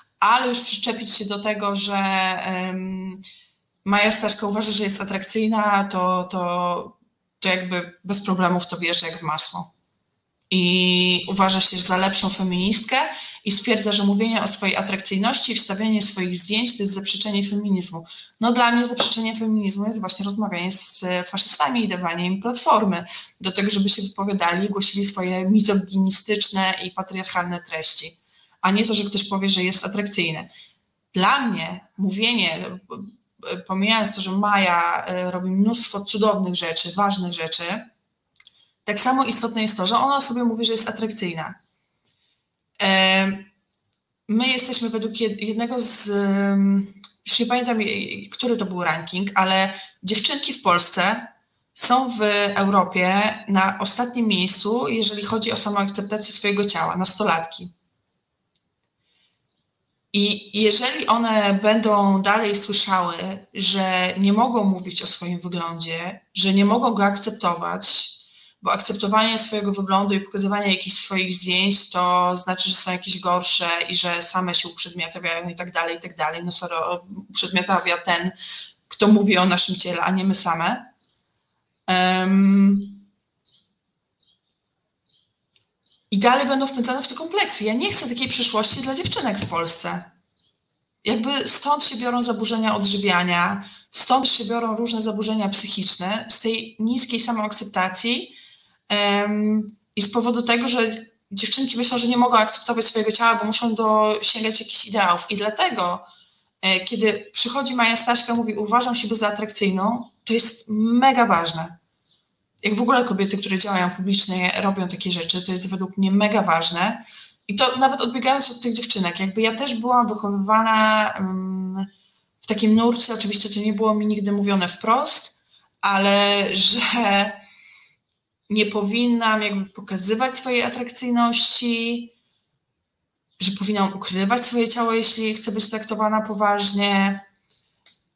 ale już przyczepić się do tego, że Maja Staszka uważa, że jest atrakcyjna, to, to, to jakby bez problemów to wjeżdża jak w masło i uważa się za lepszą feministkę i stwierdza, że mówienie o swojej atrakcyjności i wstawianie swoich zdjęć to jest zaprzeczenie feminizmu. No dla mnie zaprzeczenie feminizmu jest właśnie rozmawianie z faszystami i dawanie im platformy do tego, żeby się wypowiadali i głosili swoje mizoginistyczne i patriarchalne treści, a nie to, że ktoś powie, że jest atrakcyjny. Dla mnie mówienie, pomijając to, że Maja e, robi mnóstwo cudownych rzeczy, ważnych rzeczy, tak samo istotne jest to, że ona sobie mówi, że jest atrakcyjna. My jesteśmy według jednego z, już nie pamiętam, który to był ranking, ale dziewczynki w Polsce są w Europie na ostatnim miejscu, jeżeli chodzi o samoakceptację swojego ciała, nastolatki. I jeżeli one będą dalej słyszały, że nie mogą mówić o swoim wyglądzie, że nie mogą go akceptować, bo akceptowanie swojego wyglądu i pokazywanie jakichś swoich zdjęć to znaczy, że są jakieś gorsze i że same się uprzedmiotawiają i tak dalej, i tak dalej. No sorry, uprzedmiotawia ten, kto mówi o naszym ciele, a nie my same. Um, I dalej będą wpędzane w te kompleksy. Ja nie chcę takiej przyszłości dla dziewczynek w Polsce. Jakby stąd się biorą zaburzenia odżywiania, stąd się biorą różne zaburzenia psychiczne, z tej niskiej samoakceptacji, i z powodu tego, że dziewczynki myślą, że nie mogą akceptować swojego ciała, bo muszą dosięgać jakichś ideałów. I dlatego, e, kiedy przychodzi Maja Staśka, mówi, uważam siebie za atrakcyjną, to jest mega ważne. Jak w ogóle kobiety, które działają publicznie, robią takie rzeczy, to jest według mnie mega ważne. I to nawet odbiegając od tych dziewczynek, jakby ja też byłam wychowywana w takim nurcie, oczywiście to nie było mi nigdy mówione wprost, ale że nie powinnam jakby pokazywać swojej atrakcyjności, że powinnam ukrywać swoje ciało, jeśli chcę być traktowana poważnie.